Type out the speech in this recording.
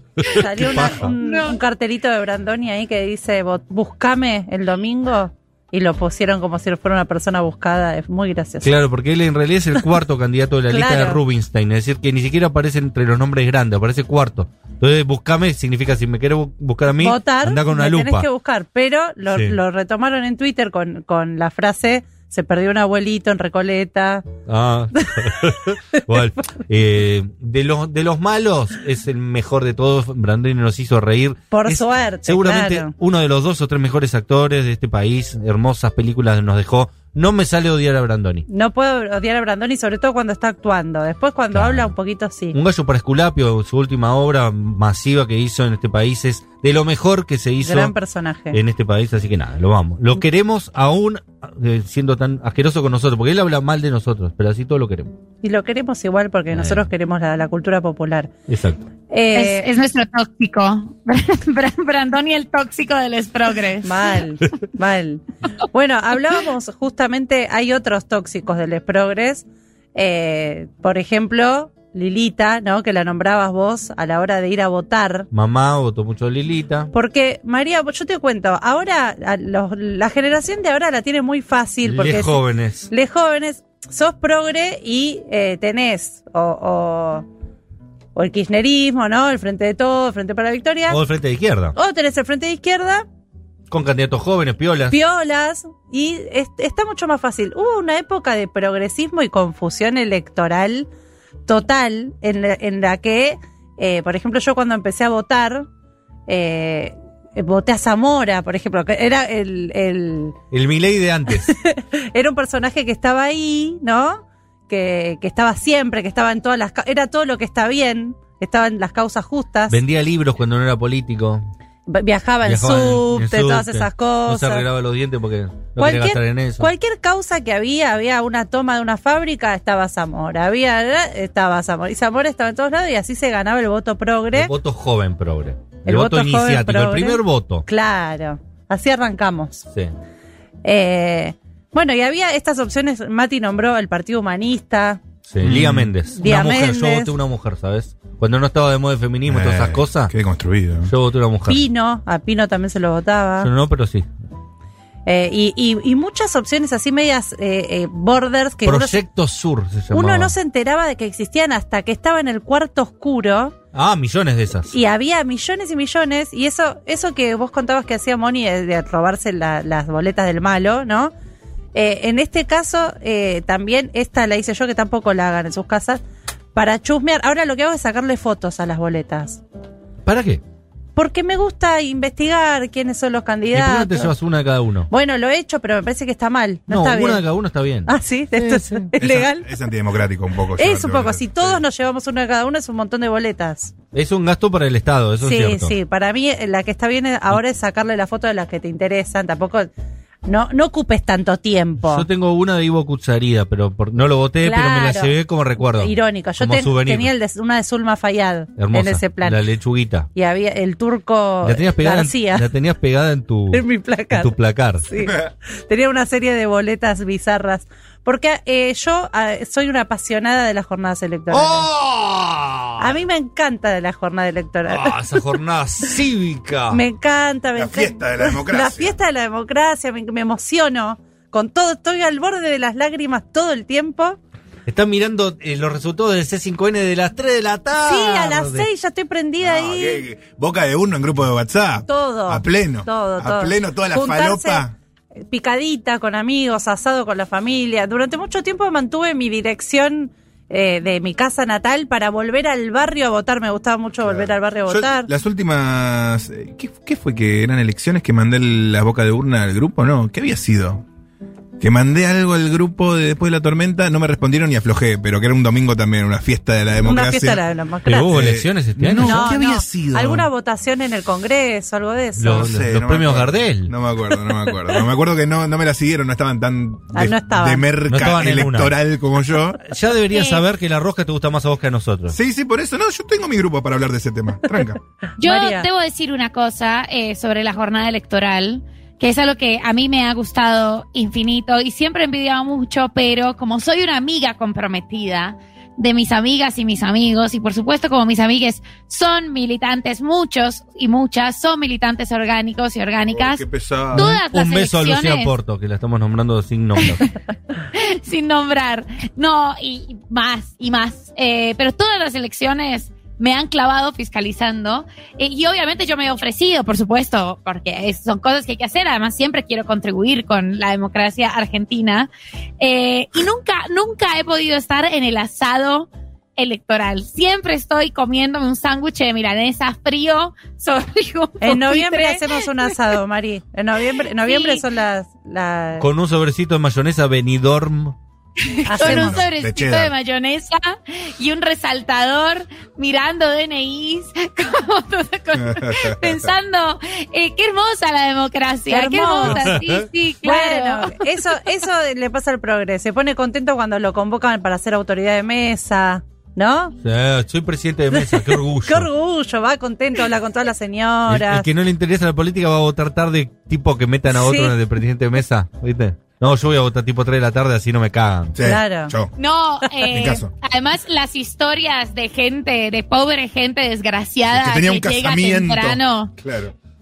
salió una- paja. un, No. un cartelito de Brandoni ahí que dice, "Vo- buscame el domingo. Y lo pusieron como si fuera una persona buscada. Es muy gracioso. Claro, porque él en realidad es el cuarto candidato de la lista de Claro. Rubinstein. Es decir, que ni siquiera aparece entre los nombres grandes, aparece cuarto. Entonces, buscame significa si me querés bu- buscar a mí, votar, anda con una me tenés lupa. que buscar. Pero lo, Sí. lo retomaron en Twitter con, con la frase, se perdió un abuelito en Recoleta. Ah. Bueno, eh, de, los, de los malos, es el mejor de todos. Brandoni nos hizo reír. Por Es- suerte, Seguramente claro. uno de los dos o tres mejores actores de este país, hermosas películas nos dejó. No me sale odiar a Brandoni. No puedo odiar a Brandoni, sobre todo cuando está actuando. Después cuando Claro. habla un poquito sí. Un gallo para Esculapio, su última obra masiva que hizo en este país es de lo mejor que se hizo Gran personaje. en este país, así que nada, lo vamos. Lo queremos aún eh, siendo tan asqueroso con nosotros, porque él habla mal de nosotros, pero así todo lo queremos. Y lo queremos igual porque Eh. nosotros queremos la, la cultura popular. Exacto. Eh, Es, es nuestro tóxico. Bra- Brandon y el tóxico del Les Progress. Mal, mal. Bueno, hablábamos justamente, hay otros tóxicos del Desprogres. Eh, por ejemplo, Lilita, ¿no? Que la nombrabas vos a la hora de ir a votar. Mamá votó mucho a Lilita. Porque, María, yo te cuento, ahora a los- la generación de ahora la tiene muy fácil. Porque Les es- jóvenes. les jóvenes, sos progre y eh, tenés o, o- o el kirchnerismo, ¿no? El Frente de Todo, el Frente para la Victoria. O del frente de izquierda. O tenés el Frente de Izquierda Con candidatos jóvenes, piolas. piolas y es- está mucho más fácil. Hubo una época de progresismo y confusión electoral total en la, en la que, eh, por ejemplo, yo cuando empecé a votar, eh, voté a Zamora, por ejemplo, que era el, el- El Milei de antes. era un personaje que estaba ahí, ¿no? Que, que estaba siempre, que estaba en todas las... ca- Era todo lo que está bien, estaba en las causas justas. Vendía libros cuando no era político. va- viajaba Viajaba en en- en subte, todas subte. esas No se cosas. arreglaba los dientes porque no quería gastar en cualquier, eso. cualquier causa que había, había una toma de una fábrica, estaba Zamora, había estaba Zamora, y Zamora estaba en todos lados y así se ganaba el voto progre. El voto joven progre. El, El voto, voto joven iniciático. El progre. primer voto. Claro, así arrancamos. Sí. Eh, bueno, y había estas opciones, Mati nombró el Partido Humanista, sí. Mm. Lía Méndez. Lía una mujer. Yo Méndez. voté una mujer, ¿sabes? Cuando no estaba de moda el feminismo y todas esas Eh, cosas, Qué construido. ¿no? yo voté una mujer. Pino, a Pino también se lo votaba. Yo no, pero sí. Eh, y, y- y muchas opciones así medias eh, eh, borders que uno- Proyecto Sur se uno, llamaba. no se enteraba de que existían hasta que estaba en el cuarto oscuro Ah, millones de esas. y había millones y millones y eso eso que vos contabas que hacía Moni eh, de, robarse la- las boletas del malo, ¿no? Eh, en este caso eh, también esta la hice yo que tampoco la hagan en sus casas para chusmear. Ahora lo que hago es sacarle fotos a las boletas. ¿Para qué? Porque me gusta investigar quiénes son los ¿Y por qué no te candidatos. llevas una de cada uno? Bueno, lo he hecho, pero me parece que está mal. No, No, está una bien. de cada uno está bien. Ah, sí, Sí, esto es, sí. es legal. Es, es antidemocrático un poco. Es un poco, si así todos nos llevamos una de cada uno es un montón de boletas. Es un gasto para el Estado, eso sí, es cierto. sí, para mí eh, la que está bien ahora es sacarle la foto de las que te interesan, tampoco no no ocupes tanto tiempo. Yo tengo una de Ivo Kutsarida, pero por- no lo voté, pero me la Claro. llevé como recuerdo. Irónica, yo como ten- souvenir. tenía el de- una de Zulma Fayad Hermosa, en ese plan. La lechuguita. Y había el turco La tenías pegada, García en, la tenías pegada en tu, en mi placa. en tu placar. Sí. Tenía una serie de boletas bizarras. Porque eh, yo ah, soy una apasionada de las jornadas electorales. ¡Oh! A mí me encanta de la jornada electoral. Ah, esa jornada Ah. cívica. Me encanta, me La encanta. fiesta de la democracia. La fiesta de la democracia, me, me emociono. Con todo, estoy al borde de las lágrimas todo el tiempo. Están mirando eh, los resultados del C5N de las 3 de la tarde. Sí, a las seis ya estoy prendida ahí. Boca de uno en grupo de WhatsApp. Todo. A pleno. Todo, a todo. pleno, toda la Juntarse- eh, falopa. Picadita con amigos, asado con la familia. Durante mucho tiempo mantuve mi dirección eh, de mi casa natal para volver al barrio a votar. Me gustaba mucho volver al barrio a Yo, votar. las últimas. eh, ¿qué, qué fue que eran elecciones que mandé la boca de urna al grupo? No, ¿qué había sido? Que mandé algo al grupo de después de la tormenta, no me respondieron y aflojé, pero que era un domingo también, una fiesta de la democracia. Una fiesta de Pero la democracia. hubo Eh, elecciones este año. no. ¿qué había sido? ¿Alguna votación en el Congreso, algo de eso? Lo- No sé, Los no me premios acuerdo. Gardel. No me acuerdo, no me acuerdo. No me acuerdo que no, no me la siguieron, no estaban tan Ah, de, no estaban. de No merca estaban en una. electoral como yo. Ya deberías Sí. saber que la rosca te gusta más a vos que a nosotros. Sí, sí, por eso. No, yo tengo mi grupo para hablar de ese tema. Tranca. Yo María. debo decir una cosa eh, sobre la jornada electoral, que es algo que a mí me ha gustado infinito y siempre he envidiado mucho, pero como soy una amiga comprometida de mis amigas y mis amigos, y por supuesto como mis amigues son militantes, muchos y muchas son militantes orgánicos y orgánicas, qué pesado. todas las Un beso a elecciones- Lucía Porto, que la estamos nombrando sin nombre. sin nombrar. No, y y más, y más. Eh, pero todas las elecciones me han clavado fiscalizando. Eh, y obviamente yo me he ofrecido, por supuesto, porque es- son cosas que hay que hacer. Además, siempre quiero contribuir con la democracia argentina. Eh, y nunca, nunca he podido estar en el asado electoral. Siempre estoy comiéndome un sándwich de milanesa frío sobre un En noviembre pupitre. hacemos un asado, Mari. En noviembre, en noviembre Sí. son las, las Con un sobrecito de mayonesa Benidorm. con hacemos. un Hacemos. De sobrecito cheddar. de mayonesa y un resaltador mirando DNIs, como todo con- pensando, eh, qué hermosa la democracia, Qué qué hermosa, sí, sí, claro. Bueno, eso, eso le pasa al progreso. Se pone contento cuando lo convocan para ser autoridad de mesa, ¿no? Sí, soy presidente de mesa, qué orgullo. Qué orgullo, va contento, habla con todas las El, el señoras. que no le interesa la política va a votar tarde, tipo que metan a otro Sí. de presidente de mesa, ¿viste? No, yo voy a votar tipo 3 de la tarde, así no me cagan. Sí, Claro. chau. No, eh, Ni caso. además las historias de gente, de pobre gente desgraciada que tenía un llega casamiento. temprano Claro.